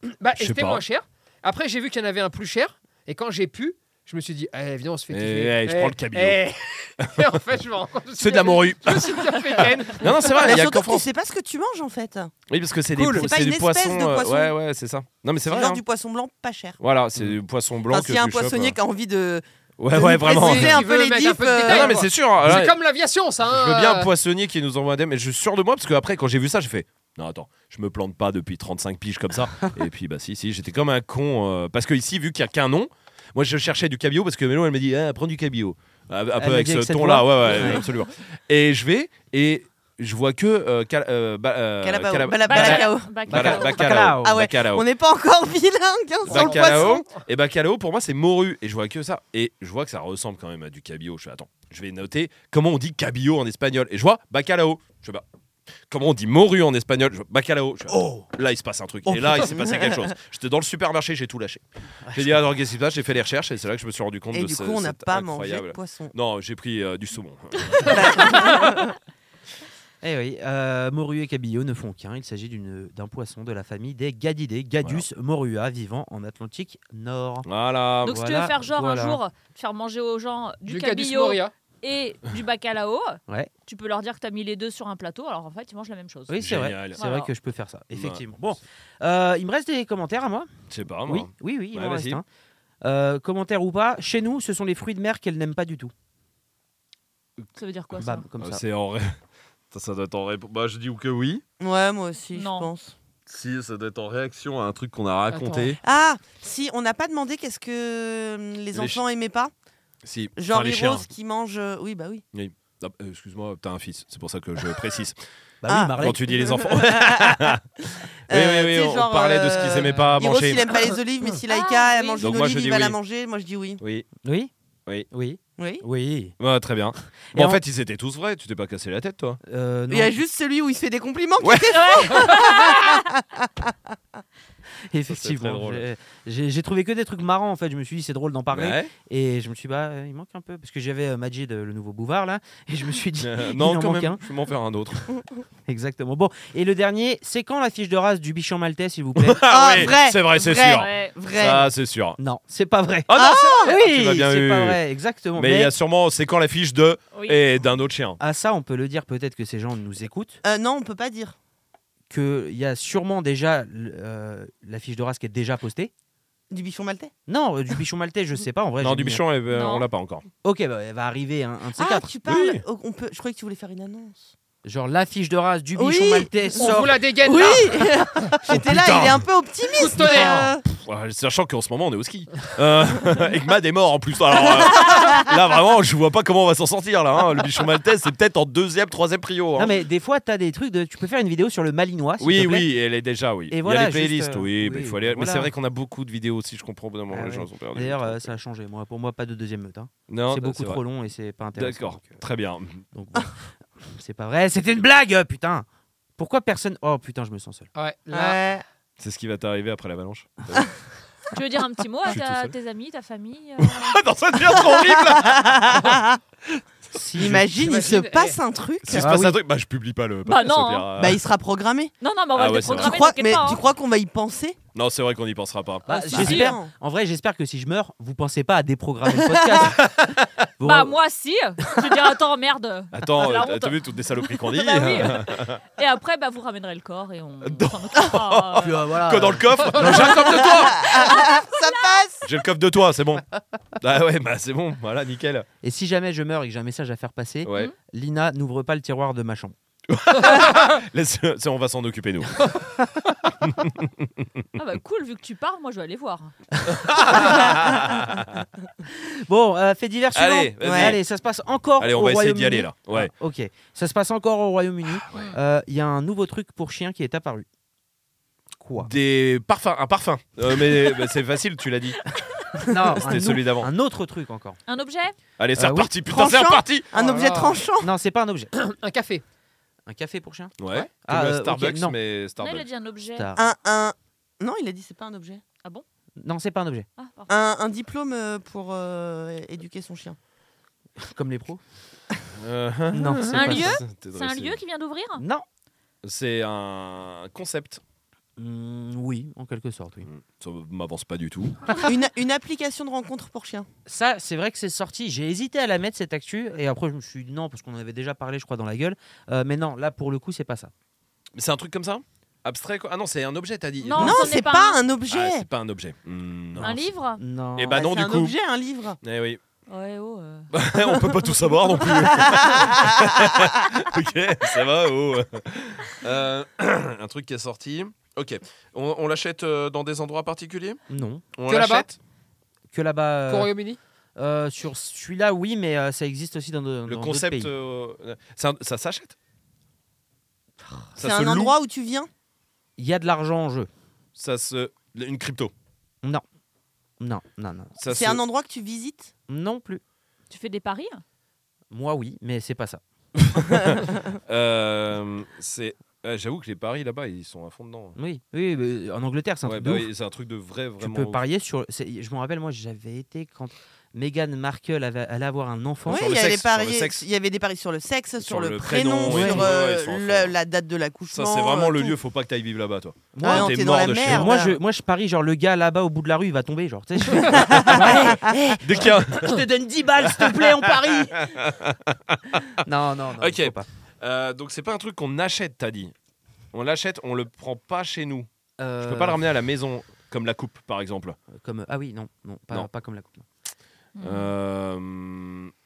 Bah, et Je sais c'était pas. moins cher. Après, j'ai vu qu'il y en avait un plus cher. Et quand j'ai pu, je me suis dit, eh, viens, on se fait Eh, kiffer. eh, je prends le cabillaud. eh. Et en fait, je me rends compte. je me suis C'est de la bien- morue. Je me suis bien fait ken. Non non, c'est vrai. Mais Il y a surtout, qu'en tu France. sais pas ce que tu manges en fait. Oui parce que c'est Cool. des C'est pas c'est une du espèce poisson. de euh, poisson. ouais ouais, c'est ça. Non mais c'est vrai. genre hein. du poisson blanc pas cher. Voilà, c'est du poisson blanc Enfin, que s'il y a tu un chopes, poissonnier euh. qui a envie de Ouais ouais, vraiment. préciser Non un Tu peu veux les mettre un peu de diffs, détail, non, euh, mais c'est sûr. hein. C'est comme l'aviation, ça. hein. Je veux bien un poissonnier qui nous envoie un DM. Et je suis sûr de moi parce que après quand j'ai vu ça, j'ai fait non attends, je me plante pas depuis 35 piges comme ça. et puis bah si si, j'étais comme un con euh, parce que ici vu qu'il y a qu'un nom, moi je cherchais du cabillaud parce que Mélo elle m'a dit eh, prends du cabillaud. Un, un Elle peu l'a avec dit ce avec cette ton là, voix. ouais, ouais, Ouais. absolument. Et je vais et je vois que euh, cal- euh, ba- euh, Calabao. calab- Bala- Bah, bala- Balacao. bala- Bacalao. Bacalao. Ah ouais, Bacalao. On n'est pas encore bilingue hein, sur le Bacalao. poisson. Et bacalao, pour moi, c'est morue. Et je vois que ça. Et je vois que ça ressemble quand même à du cabillaud. Je fais, attends, je vais noter comment on dit cabillaud en espagnol. Et je vois bacalao. Je fais, bah, comment on dit morue en espagnol Je vois bacalao. Je fais, oh, là, il se passe un truc. Oh, et là, il putain. s'est passé quelque chose. J'étais dans le supermarché, j'ai tout lâché. J'ai dit, ah, alors, qu'est-ce qui se passe J'ai fait les recherches et c'est là que je me suis rendu compte Et de du ce- coup, on n'a cette pas mangé incroyable... de poisson. Non, j'ai pris euh, du saumon. Eh oui, euh, morue et cabillaud ne font qu'un. Il s'agit d'une- d'un poisson de la famille des gadidés, Gadus morua, vivant en Atlantique Nord. voilà. Donc si tu Voilà, veux faire genre voilà. un jour euh, faire manger aux gens du, Du Cadus cabillaud Moria. et du bacalao, Ouais. tu peux leur dire que t'as mis les deux sur un plateau, alors en fait ils mangent la même chose. Oui, c'est vrai. Génial. C'est Voilà. vrai que je peux faire ça, effectivement. Bon, euh, il me reste des commentaires à moi. Je sais pas, moi. Oui, oui, oui, il Ouais, m'en vas-y. reste un. Euh, commentaire ou pas, chez nous, ce sont les fruits de mer qu'elle n'aime pas du tout. Ça veut dire quoi ça Bam, comme Euh, ça. C'est en ré- Ça, ça doit être en réponse. Bah, je dis que oui. Ouais, moi aussi, je Non. pense. Si, ça doit être en réaction à un truc qu'on a raconté. Ah, si, on n'a pas demandé qu'est-ce que hum, les enfants aimaient pas. Si. Genre Enfin, les, chiens. roses qui mangent. euh, Oui, bah oui. Ah, euh, Excuse-moi, t'as un fils, c'est pour ça que je précise. Bah Ah. oui, Marley. Quand tu dis les enfants. oui, Euh, oui, oui, tu sais, on genre, parlait de euh, ce qu'ils aimaient pas Les roses, manger. il aime pas les olives, mais si Laïka Ah, elle oui. mange Donc une moi, olive, je dis il va la oui. manger. Moi, je dis oui. Oui, Oui Oui. Oui. Oui. Oui. Ouais, très bien. Bon, Et en en- fait, ils étaient tous vrais, tu t'es pas cassé la tête, toi. Euh, non, Il y a juste celui où il se fait des compliments. qui- très Effectivement. drôle. j'ai- J'ai j'ai trouvé que des trucs marrants en fait. Je me suis dit c'est drôle d'en parler. Ouais. Et je me suis dit, bah, euh, il manque un peu. Parce que j'avais euh, Majid, euh, le nouveau bouvard, là. Et je me suis dit, Euh, il non, en quand manque même, un. je vais m'en faire un autre. Exactement. Bon, et le dernier, c'est quand la fiche de race du bichon maltais, s'il vous plaît Ah, vrai, c'est vrai, c'est vrai. sûr. Ouais. Vrai. Ça, c'est sûr. Non, c'est pas vrai. Oh non, oui, tu m'as bien c'est eu. pas vrai, exactement. Mais il y a sûrement, c'est quand la fiche de Oui. et d'un autre chien. à ça, on peut le dire, peut-être que ces gens nous écoutent, Euh, non, on peut pas dire. qu'il y a sûrement déjà l- euh, la fiche de race qui est déjà postée. Du bichon maltais. Non, euh, du bichon maltais, je sais pas, en vrai. non, j'ai du mis- bichon, elle- euh, Non. on l'a pas encore. Ok, bah, elle va arriver un, un de ces Ah, quatre. tu parles. Oui. oh, On peut. Je croyais que tu voulais faire une annonce. Genre, la fiche de race du Oui, bichon maltais On sort. vous la dégaine Oui. là. J'étais là. putain. Il est un peu optimiste. Coup de tonnerre. euh, Oh, Ouais, Sachant qu'en ce moment on est au ski. Euh, et que Mad est mort en plus. Alors, euh, là vraiment, je vois pas comment on va s'en sortir là. hein. Le bichon maltais, c'est peut-être en deuxième, troisième prio. hein. Non, mais des fois, t'as des trucs de. Tu peux faire une vidéo sur le malinois. s'il Oui, te plaît. oui, elle est déjà, oui. Et il y voilà, a les playlists, juste, euh, oui, bah, oui, il faut aller. voilà. Mais c'est vrai qu'on a beaucoup de vidéos aussi, je comprends. au bout d'un moment, Ah les ouais. gens ont perdu. D'ailleurs, euh, ça a changé. Moi, pour moi, pas de deuxième meute. hein. Non, c'est beaucoup vrai. trop long et c'est pas intéressant. D'accord, donc, euh, très bien. donc bon. c'est pas vrai. C'était une blague, euh, putain. Pourquoi personne. Oh putain, je me sens seul. Ouais, là. Ouais. C'est ce qui va t'arriver après l'avalanche. Euh, Tu veux dire un petit mot Je à suis ta- tout seul. tes amis, ta famille euh Attends, ça devient trop horrible Si Imagine, il se J'imagine, passe un truc. S'il se Ah passe un oui. truc, bah je publie pas le. Bah podcast, non, au pire, euh. Bah, il sera programmé. Non, non, mais on va Ah le ouais, c'est déprogrammer, tu crois, t'inquiète mais pas, tu hein. crois qu'on va y penser Non, c'est vrai qu'on n'y pensera pas. Ah, si, j'espère. si. En vrai, j'espère que si je meurs, vous pensez pas à déprogrammer le podcast. Vous- Bah moi si Je veux dire, attends, merde Attends, La euh, t'as- honte. t'as vu toutes les saloperies qu'on dit Bah oui. Et après, bah, vous ramènerez le corps et on on s'en occupera. Puis, euh, voilà. Quoi dans le Oh coffre Ah. Non, J'ai un coffre de toi Ça passe J'ai le coffre de toi, c'est bon. Ah ouais, bah c'est bon, voilà, nickel. Et si jamais je meurs et hum. que j'ai un message à faire passer, Ouais. Lina n'ouvre pas le tiroir de ma chambre. Laisse- ça, on va s'en occuper, nous. Ah bah cool, vu que tu pars, moi je vais aller voir. Bon, euh, fait divers suivant. Allez, vas-y. Allez, ça se passe encore Allez, on au va essayer d'y aller, Royaume-Uni. là. Ouais. Ah, Ah, ok, ça se passe encore au Royaume-Uni. Euh, Il y a un nouveau truc pour chien qui est apparu. Quoi Des parfums, un parfum. Euh, mais bah, c'est facile, tu l'as dit. Non, un, C'était nou- celui d'avant. un autre truc encore. Un objet Allez, c'est Euh, oui. reparti, putain, c'est Tranchant. reparti Un Oh là objet là. tranchant Non, c'est pas un objet. Un café. Un café pour chien Ouais, comme Ah, euh, euh, ok, Starbucks, non. mais Non, il a Starbucks. dit un objet. T'as- Un, un. Non, il a dit c'est pas un objet. Non, c'est pas un objet. Ah, pardon. Un, un diplôme euh, pour euh, é- éduquer son chien. Comme les pros Euh, Non, c'est Un pas lieu ça. C'est un lieu qui vient d'ouvrir Non. C'est un concept. Hmm, oui, en quelque sorte, oui. Ça m'avance pas du tout. Une, une application de rencontre pour chien. Ça, c'est vrai que c'est sorti. J'ai hésité à la mettre cette actu et après je me suis dit non parce qu'on en avait déjà parlé, je crois, dans la gueule. Euh, mais non, là pour le coup, c'est pas ça. Mais c'est un truc comme ça Abstrait quoi Ah non, c'est un objet, t'as dit. Non, Non, ce n'est c'est pas pas, un- un Ah, objet. c'est pas un objet. Hmm, non. Un livre Non. Eh ben, bah non, c'est du un coup. objet, un livre. Eh oui. Ouais, oh. euh. on peut pas tout savoir non plus. ok, ça va. oh. Euh, un truc qui est sorti. Ok. On, on l'achète euh, dans des endroits particuliers Non. On Que là-bas l'achète Que là-bas. Qu'au euh, Royaume-Uni euh, sur celui-là, oui, mais euh, ça existe aussi dans, de- Le dans d'autres concept. pays. euh, c'est un- ça s'achète Ça C'est se un loue endroit où tu viens. Il y a de l'argent en jeu. Ça se. Une crypto. Non, non, non. Ça C'est se- un endroit que tu visites. Non plus. Tu fais des paris hein Moi, oui, mais c'est pas ça. Euh, c'est. ouais, J'avoue que les paris là-bas, ils sont à fond dedans. Oui, oui, mais euh, en Angleterre, c'est un Ouais, truc bah de oui, ouf. c'est un truc de vrai, Tu vraiment. peux parier sur. c'est- Je me rappelle, moi, j'avais été quand Meghan Markle avait- allait avoir un enfant. Oui, sur il le y, a sexe, les sur le paris- sexe. il y avait des paris sur le sexe, sur, Sur le, le prénom, prénom, ouais. sur Ouais, euh, ils sont à fond. la, la date de l'accouchement. Ça, c'est vraiment euh, le tout. lieu, faut pas que t'ailles vivre là-bas, toi. Ah non, t'es t'es mort dans la de chez merde. Moi, je, moi, je parie, genre, le gars là-bas au bout de la rue, il va tomber. Genre, tu sais, je- Dès qu'il y a un- je te donne 10 balles, s'il te plaît, on parie. non, non, non. Ok. il faut pas. Euh, donc c'est pas un truc qu'on achète, t'as dit. On l'achète, on le prend pas chez nous. Je Euh, peux pas le ramener à la maison, comme la coupe par exemple. Comme, ah oui, non, non, pas, Non. pas comme la coupe. non. Mmh. Euh,